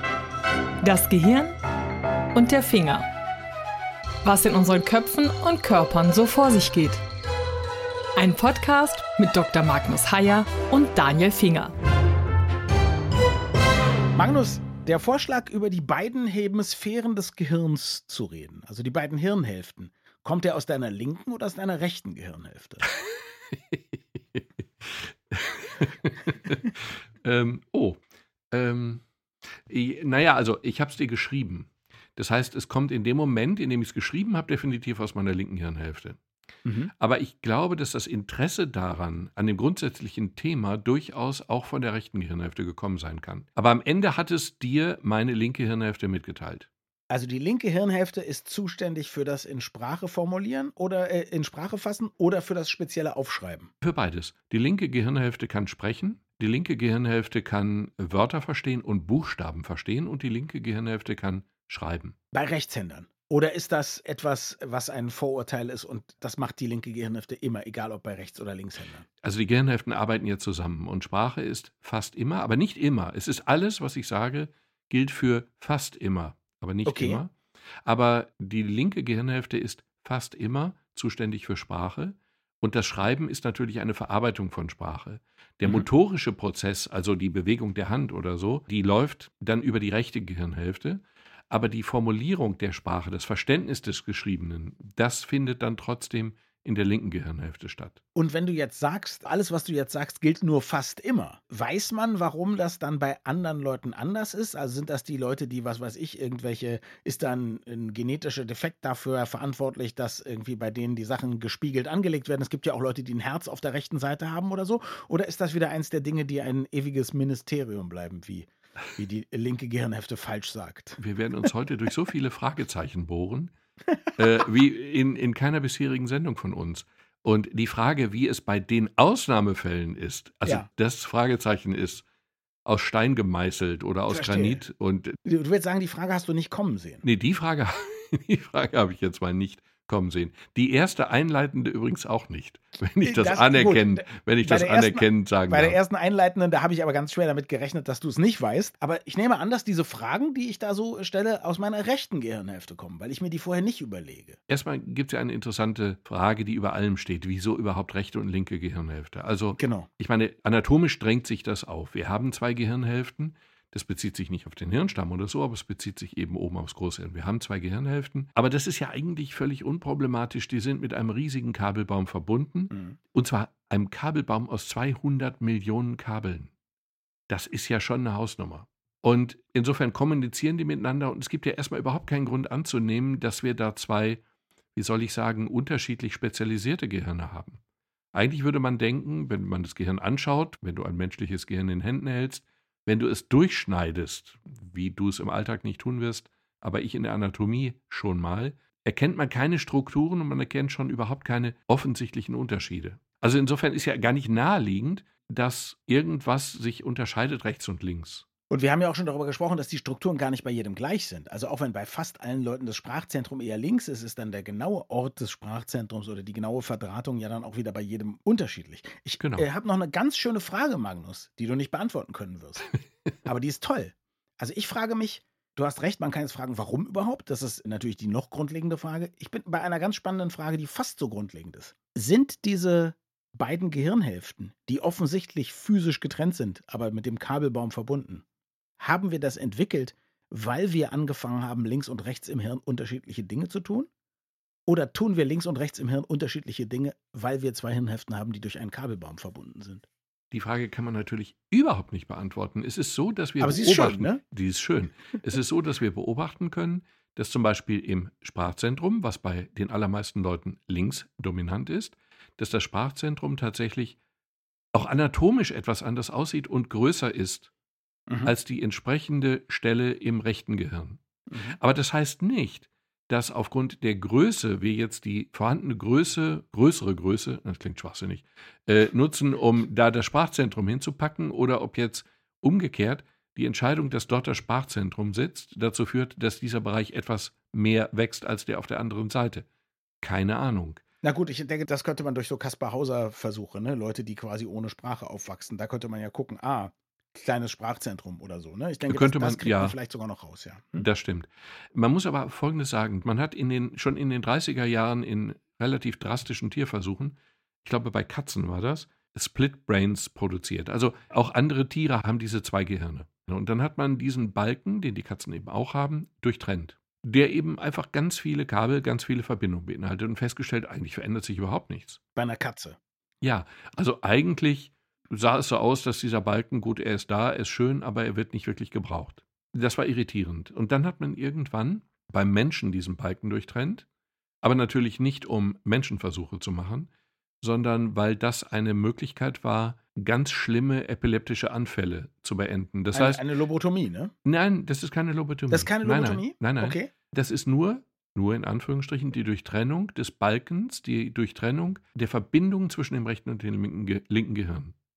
Das Gehirn und der Finger. Was in unseren Köpfen und Körpern so vor sich geht. Ein Podcast mit Dr. Magnus Heyer und Daniel Finger. Magnus, der Vorschlag, über die beiden Hemisphären des Gehirns zu reden, also die beiden Hirnhälften, kommt der aus deiner linken oder aus deiner rechten Gehirnhälfte? ähm, oh. Ähm, naja, also ich habe es dir geschrieben. Das heißt, es kommt in dem Moment, in dem ich es geschrieben habe, definitiv aus meiner linken Hirnhälfte. Mhm. Aber ich glaube, dass das Interesse daran, an dem grundsätzlichen Thema, durchaus auch von der rechten Gehirnhälfte gekommen sein kann. Aber am Ende hat es dir meine linke Hirnhälfte mitgeteilt. Also die linke Hirnhälfte ist zuständig für das in Sprache formulieren oder äh, in Sprache fassen oder für das spezielle Aufschreiben. Für beides. Die linke Gehirnhälfte kann sprechen, die linke Gehirnhälfte kann Wörter verstehen und Buchstaben verstehen und die linke Gehirnhälfte kann schreiben. Bei Rechtshändern. Oder ist das etwas, was ein Vorurteil ist und das macht die linke Gehirnhälfte immer, egal ob bei Rechts- oder Linkshändern? Also die Gehirnhälften arbeiten ja zusammen und Sprache ist fast immer, aber nicht immer. Es ist alles, was ich sage, gilt für fast immer aber nicht okay. immer. Aber die linke Gehirnhälfte ist fast immer zuständig für Sprache. Und das Schreiben ist natürlich eine Verarbeitung von Sprache. Der mhm. motorische Prozess, also die Bewegung der Hand oder so, die läuft dann über die rechte Gehirnhälfte. Aber die Formulierung der Sprache, das Verständnis des Geschriebenen, das findet dann trotzdem in der linken Gehirnhälfte statt. Und wenn du jetzt sagst, alles, was du jetzt sagst, gilt nur fast immer, weiß man, warum das dann bei anderen Leuten anders ist? Also sind das die Leute, die, was weiß ich, irgendwelche, ist dann ein genetischer Defekt dafür verantwortlich, dass irgendwie bei denen die Sachen gespiegelt angelegt werden? Es gibt ja auch Leute, die ein Herz auf der rechten Seite haben oder so. Oder ist das wieder eins der Dinge, die ein ewiges Ministerium bleiben, wie wie die linke Gehirnhälfte falsch sagt. Wir werden uns heute durch so viele Fragezeichen bohren äh, wie in, in keiner bisherigen Sendung von uns. Und die Frage, wie es bei den Ausnahmefällen ist, also ja. das Fragezeichen ist aus Stein gemeißelt oder aus Verstehe. Granit. Und du willst sagen, die Frage hast du nicht kommen sehen. Nee, die Frage, die Frage habe ich jetzt mal nicht kommen sehen. Die erste einleitende übrigens auch nicht, wenn ich das, das anerkennend, wenn ich das anerkennend sagen Bei der ersten einleitenden, da habe ich aber ganz schwer damit gerechnet, dass du es nicht weißt. Aber ich nehme an, dass diese Fragen, die ich da so stelle, aus meiner rechten Gehirnhälfte kommen, weil ich mir die vorher nicht überlege. Erstmal gibt es ja eine interessante Frage, die über allem steht. Wieso überhaupt rechte und linke Gehirnhälfte? Also, genau. ich meine, anatomisch drängt sich das auf. Wir haben zwei Gehirnhälften. Das bezieht sich nicht auf den Hirnstamm oder so, aber es bezieht sich eben oben aufs Großhirn. Wir haben zwei Gehirnhälften, aber das ist ja eigentlich völlig unproblematisch. Die sind mit einem riesigen Kabelbaum verbunden mhm. und zwar einem Kabelbaum aus 200 Millionen Kabeln. Das ist ja schon eine Hausnummer. Und insofern kommunizieren die miteinander und es gibt ja erstmal überhaupt keinen Grund anzunehmen, dass wir da zwei, wie soll ich sagen, unterschiedlich spezialisierte Gehirne haben. Eigentlich würde man denken, wenn man das Gehirn anschaut, wenn du ein menschliches Gehirn in Händen hältst, wenn du es durchschneidest, wie du es im Alltag nicht tun wirst, aber ich in der Anatomie schon mal, erkennt man keine Strukturen und man erkennt schon überhaupt keine offensichtlichen Unterschiede. Also insofern ist ja gar nicht naheliegend, dass irgendwas sich unterscheidet rechts und links. Und wir haben ja auch schon darüber gesprochen, dass die Strukturen gar nicht bei jedem gleich sind. Also auch wenn bei fast allen Leuten das Sprachzentrum eher links ist, ist dann der genaue Ort des Sprachzentrums oder die genaue Verdrahtung ja dann auch wieder bei jedem unterschiedlich. Ich genau. äh, habe noch eine ganz schöne Frage, Magnus, die du nicht beantworten können wirst. Aber die ist toll. Also ich frage mich, du hast recht, man kann jetzt fragen, warum überhaupt? Das ist natürlich die noch grundlegende Frage. Ich bin bei einer ganz spannenden Frage, die fast so grundlegend ist. Sind diese beiden Gehirnhälften, die offensichtlich physisch getrennt sind, aber mit dem Kabelbaum verbunden, haben wir das entwickelt, weil wir angefangen haben, links und rechts im Hirn unterschiedliche Dinge zu tun? Oder tun wir links und rechts im Hirn unterschiedliche Dinge, weil wir zwei Hirnhälften haben, die durch einen Kabelbaum verbunden sind? Die Frage kann man natürlich überhaupt nicht beantworten. Es ist so, dass wir Aber beobachten. Sie ist schön, ne? Die ist schön. es ist so, dass wir beobachten können, dass zum Beispiel im Sprachzentrum, was bei den allermeisten Leuten links dominant ist, dass das Sprachzentrum tatsächlich auch anatomisch etwas anders aussieht und größer ist mhm. als die entsprechende Stelle im rechten Gehirn. Mhm. Aber das heißt nicht, dass aufgrund der Größe wir jetzt die vorhandene Größe, größere Größe, das klingt schwachsinnig, äh, nutzen, um da das Sprachzentrum hinzupacken oder ob jetzt umgekehrt die Entscheidung, dass dort das Sprachzentrum sitzt, dazu führt, dass dieser Bereich etwas mehr wächst als der auf der anderen Seite. Keine Ahnung. Na gut, ich denke, das könnte man durch so Kaspar Hauser-Versuche, ne? Leute, die quasi ohne Sprache aufwachsen, da könnte man ja gucken, ah, kleines Sprachzentrum oder so. Ne? Ich denke, könnte das, das kriegt ja, man vielleicht sogar noch raus, ja. Hm? Das stimmt. Man muss aber Folgendes sagen: Man hat in den, schon in den 30er Jahren in relativ drastischen Tierversuchen, ich glaube bei Katzen war das, Split Brains produziert. Also auch andere Tiere haben diese zwei Gehirne. Und dann hat man diesen Balken, den die Katzen eben auch haben, durchtrennt. Der eben einfach ganz viele Kabel, ganz viele Verbindungen beinhaltet und festgestellt, eigentlich verändert sich überhaupt nichts. Bei einer Katze. Ja, also eigentlich sah es so aus, dass dieser Balken, gut, er ist da, er ist schön, aber er wird nicht wirklich gebraucht. Das war irritierend. Und dann hat man irgendwann beim Menschen diesen Balken durchtrennt, aber natürlich nicht, um Menschenversuche zu machen, sondern weil das eine Möglichkeit war, ganz schlimme epileptische Anfälle zu beenden. Das eine, heißt, eine Lobotomie, ne? Nein, das ist keine Lobotomie. Das ist keine Lobotomie? Nein, nein, nein. nein. Okay. Das ist nur, nur in Anführungsstrichen, die Durchtrennung des Balkens, die Durchtrennung der Verbindung zwischen dem rechten und dem linken, linken Gehirn.